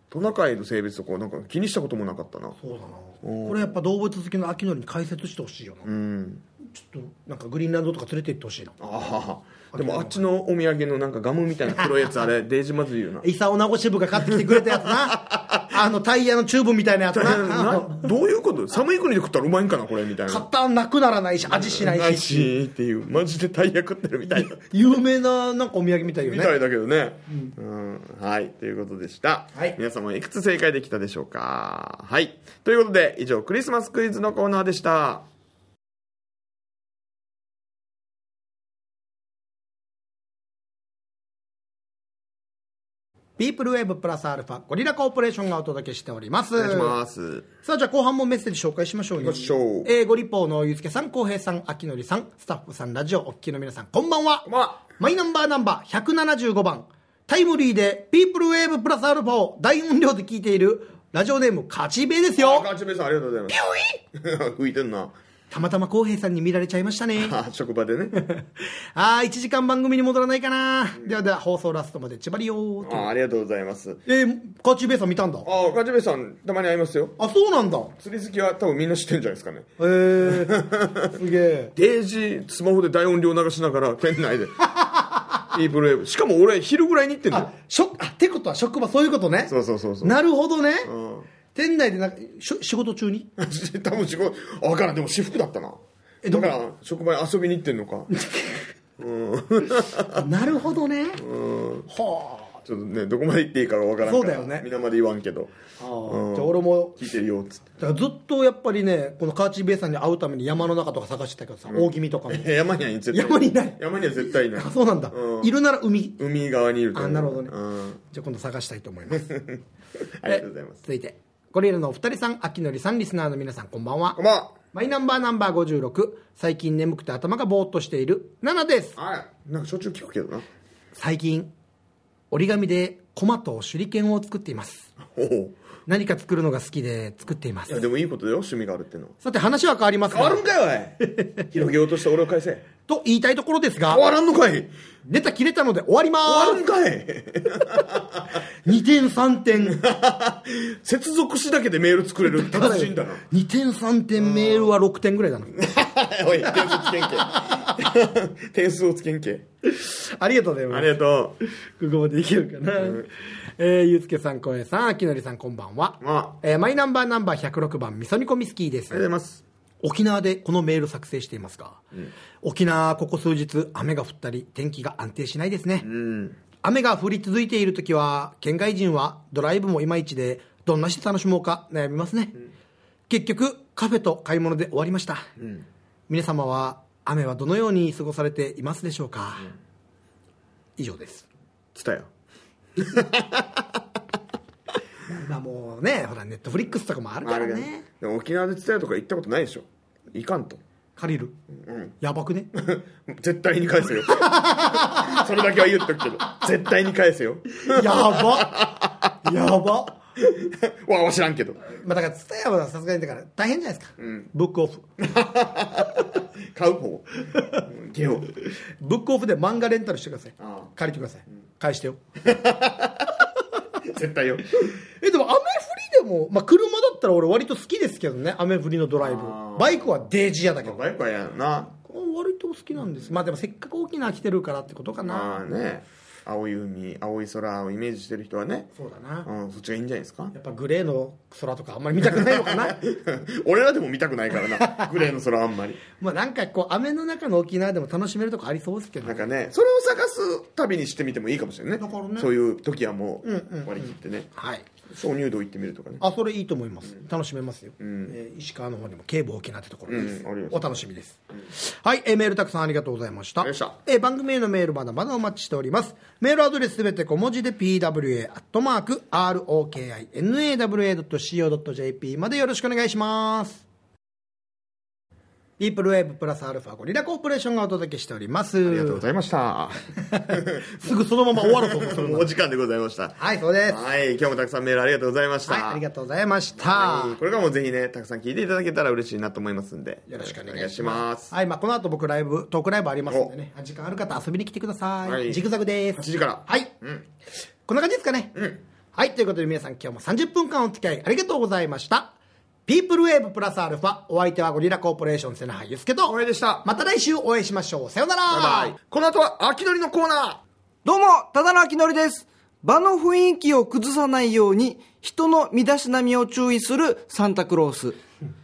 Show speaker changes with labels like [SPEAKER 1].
[SPEAKER 1] トナカイの性別とかなんか気にしたこともなかったな
[SPEAKER 2] そうだな。これやっぱ動物好きの秋のりに解説してほしいよな。ちょっとなんかグリーンランドとか連れて行ってほしいな。
[SPEAKER 1] ああでもあっちのお土産のなんかガムみたいな黒いやつあ れデージまずいよな
[SPEAKER 2] イサオナゴシブが買ってきてくれたやつ な。あのタイヤのチューブみたいなやつな。
[SPEAKER 1] などういうこと寒い国で食ったらうまいんかなこれみたい
[SPEAKER 2] 買
[SPEAKER 1] な
[SPEAKER 2] ったらなくならないし、味しな
[SPEAKER 1] ない
[SPEAKER 2] いし。
[SPEAKER 1] しっていうマジでタイヤ食ってるみたいな
[SPEAKER 2] 有名ななんかお土産みたいよ
[SPEAKER 1] み
[SPEAKER 2] ね。
[SPEAKER 1] たいだけどね、うんはいということでした、
[SPEAKER 2] はい
[SPEAKER 1] 皆様いくつ正解できたでしょうかはいということで以上クリスマスクイズのコーナーでした
[SPEAKER 2] ピープルウェーブプラスアルファゴリラコーポレーションがお届けしております。
[SPEAKER 1] お願いします
[SPEAKER 2] さあじゃあ後半もメッセージ紹介しましょうよ。
[SPEAKER 1] 行きましょう
[SPEAKER 2] えー、ご立法のゆうすけさん、こうへいさん、あきのりさん、スタッフさん、ラジオお聞きの皆さん、こんばんは。
[SPEAKER 1] こんばんは
[SPEAKER 2] マイナンバーナンバー175番、タイムリーでピープルウェーブプラスアルファを大音量で聞いているラジオネームカチベイですよ。
[SPEAKER 1] 赤チベさんありがとうございますピュイ 浮いてんな
[SPEAKER 2] たまたまこうへいさんに見られちゃいました ね。
[SPEAKER 1] あ職場でね
[SPEAKER 2] あー、1時間番組に戻らないかな。ではでは放送ラストまでちばりよーと。
[SPEAKER 1] あありがとうございます
[SPEAKER 2] えー、カチベイさん見たんだ。
[SPEAKER 1] ああ、ガチベさん、たまに会いますよ。
[SPEAKER 2] あ、そうなんだ。
[SPEAKER 1] 釣り好きは多分みんな知ってるんじゃないですかね。
[SPEAKER 2] え ー、すげえ。
[SPEAKER 1] デイジー、スマホで大音量流しながら、店 内で。ピープルウェーブ。しかも俺、昼ぐらいに行ってんだよ
[SPEAKER 2] あ。、しょ、あ、ってことは職場そういうことね。
[SPEAKER 1] そうそうそうそう。
[SPEAKER 2] なるほどね。
[SPEAKER 1] うん。
[SPEAKER 2] 店内でなんか、しょ仕事中 に
[SPEAKER 1] 多分違う。あわからん、でも私服だったな。
[SPEAKER 2] えど
[SPEAKER 1] だ
[SPEAKER 2] こ
[SPEAKER 1] から、職場に遊びに行ってんのか。
[SPEAKER 2] あなるほどね。はあ。
[SPEAKER 1] ちょっとね、どこまで行っていいかがわからん
[SPEAKER 2] そう
[SPEAKER 1] から。
[SPEAKER 2] だよね
[SPEAKER 1] 皆まで言わんけど。
[SPEAKER 2] あーじゃあ俺も
[SPEAKER 1] 聞いてるよ、つって。
[SPEAKER 2] だからずっとやっぱりねこのカーチーベイさんに会うために山の中とか探してたけどさ、大気味とかも
[SPEAKER 1] いや 山にはい絶対
[SPEAKER 2] 山にいない
[SPEAKER 1] 山には絶対いない
[SPEAKER 2] あ。そうなんだ、
[SPEAKER 1] うん
[SPEAKER 2] いるなら海
[SPEAKER 1] 海側にいると思う
[SPEAKER 2] あなるほどね
[SPEAKER 1] うん。
[SPEAKER 2] じゃあ今度探したいと思います
[SPEAKER 1] ありがとうございます。
[SPEAKER 2] 続いてゴリラのお二人さん秋のりさんリスナーの皆さんこんばんは
[SPEAKER 1] こんばんは。
[SPEAKER 2] マイナンバーナンバー56最近眠くて頭がぼーっとしている7です
[SPEAKER 1] あなんかしょっちゅう聞くけどな。
[SPEAKER 2] 最近折り紙でコマと手裏剣を作っています
[SPEAKER 1] おお。
[SPEAKER 2] 何か作るのが好きで作っていま
[SPEAKER 1] いや
[SPEAKER 2] す
[SPEAKER 1] でもいいことだよ趣味があるってのは
[SPEAKER 2] さて話は変わりますが
[SPEAKER 1] 変わるんかいお い広げようとした俺を返せ
[SPEAKER 2] と言いたいところです
[SPEAKER 1] 変
[SPEAKER 2] が
[SPEAKER 1] わらんのかい変
[SPEAKER 2] ネタ切れたので終わりま
[SPEAKER 1] わ
[SPEAKER 2] ー
[SPEAKER 1] るんかい
[SPEAKER 2] す2点3点
[SPEAKER 1] 接続詞だけでメール作れる達人だな
[SPEAKER 2] 2点3点メールは6点ぐらいだな
[SPEAKER 1] おい点数つけんけ 点数をつけんけ
[SPEAKER 2] ありがとうございま
[SPEAKER 1] あ
[SPEAKER 2] す
[SPEAKER 1] りがと
[SPEAKER 2] ここまでいけるかな、えーゆうすけさんこえさんあきのりさんこんばんは、
[SPEAKER 1] うまあ
[SPEAKER 2] えーマイナンバーナンバー106番みそにこみスキーで
[SPEAKER 1] ありがとうござい
[SPEAKER 2] す
[SPEAKER 1] ます
[SPEAKER 2] 沖縄でこのメール作成していますが、沖縄ここ数日雨が降ったり天気が安定しないですね、
[SPEAKER 1] うん
[SPEAKER 2] 雨が降り続いている時は県外人はドライブもいまいちでどんなして楽しもうか悩みますね、結局カフェと買い物で終わりました、皆様は雨はどのように過ごされていますでしょうか、以上です
[SPEAKER 1] つたよ
[SPEAKER 2] まあもうねほらネットフリックスとかもあるからね
[SPEAKER 1] でも沖縄でつたよとか行ったことないでしょいかんと
[SPEAKER 2] 借りる、やばくね
[SPEAKER 1] 絶対に返せよ それだけは言っとくけど絶対に返せよ
[SPEAKER 2] やばやば
[SPEAKER 1] わあわ知らんけど
[SPEAKER 2] まあだから蔦屋はさすがにだから大変じゃないですか、ブックオフ
[SPEAKER 1] 買う方ゲオ
[SPEAKER 2] ブックオフで漫画レンタルしてください
[SPEAKER 1] ああ
[SPEAKER 2] 借りてください、返してよ
[SPEAKER 1] 絶対よ
[SPEAKER 2] えでも雨降りでも、まあ、車だったら俺割と好きですけどね雨降りのドライブ
[SPEAKER 1] あー
[SPEAKER 2] バイクはデージアだけど
[SPEAKER 1] バイクはやんな
[SPEAKER 2] 割と好きなんですまあでもせっかく大きな来てるからってことかな
[SPEAKER 1] まあね青い海青い空をイメージしてる人はね、
[SPEAKER 2] そうだな
[SPEAKER 1] うん、そっちがいいんじゃないですか
[SPEAKER 2] やっぱグレーの空とかあんまり見たくないのか な
[SPEAKER 1] 俺らでも見たくないからなグレーの空あんまり
[SPEAKER 2] まあなんかこう雨の中の沖縄でも楽しめるとこありそうですけど
[SPEAKER 1] なんかねそれを探す旅にしてみてもいいかもしれない
[SPEAKER 2] だからね
[SPEAKER 1] そういう時はもう割り切ってね
[SPEAKER 2] はい
[SPEAKER 1] 鍾乳洞行ってみるとかね
[SPEAKER 2] あそれいいと思います、楽しめますよ、えー石川の方にも警部沖縄ってところです、
[SPEAKER 1] うんありがと
[SPEAKER 2] お
[SPEAKER 1] う
[SPEAKER 2] 楽しみです、はい、えーメールたくさんありがとうございました
[SPEAKER 1] ありがとうござい
[SPEAKER 2] えー番組へのメールまだまだお待ちしておりますメールアドレスすべて小文字で pwa.rokinawa.co.jp までよろしくお願いしますピープルウェーブプラスアルファゴリラコーポレーションがお届けしております
[SPEAKER 1] ありがとうございました
[SPEAKER 2] すぐそのまま終わろうと思って
[SPEAKER 1] もうお時間でございました
[SPEAKER 2] はいそうです
[SPEAKER 1] はい今日もたくさんメールありがとうございました、
[SPEAKER 2] はいありがとうございました、
[SPEAKER 1] はいこれからもぜひねたくさん聞いていただけたら嬉しいなと思いますんで
[SPEAKER 2] よろしくお願
[SPEAKER 1] お願
[SPEAKER 2] い
[SPEAKER 1] い
[SPEAKER 2] し
[SPEAKER 1] し
[SPEAKER 2] ま。
[SPEAKER 1] ますす
[SPEAKER 2] はい、まあ、この後僕ライブ、トークライブありますんでね、時間ある方遊びに来てください。
[SPEAKER 1] はい
[SPEAKER 2] ジグザグです。
[SPEAKER 1] 8時から
[SPEAKER 2] はい。
[SPEAKER 1] うん
[SPEAKER 2] こんな感じですかね。はい、ということで皆さん今日も30分間お付き合いありがとうございました。ピープルウェーブプラスアルファ、お相手はゴリラコーポレーション瀬名葉ゆすけと
[SPEAKER 1] お、会いでした
[SPEAKER 2] また来週お会いしましょう。さようなら。
[SPEAKER 1] バイバイこの後は秋のりのコーナー
[SPEAKER 3] どうも、ただのあきのりです。場の雰囲気を崩さないように、人の身だしなみを注意するサンタクロース。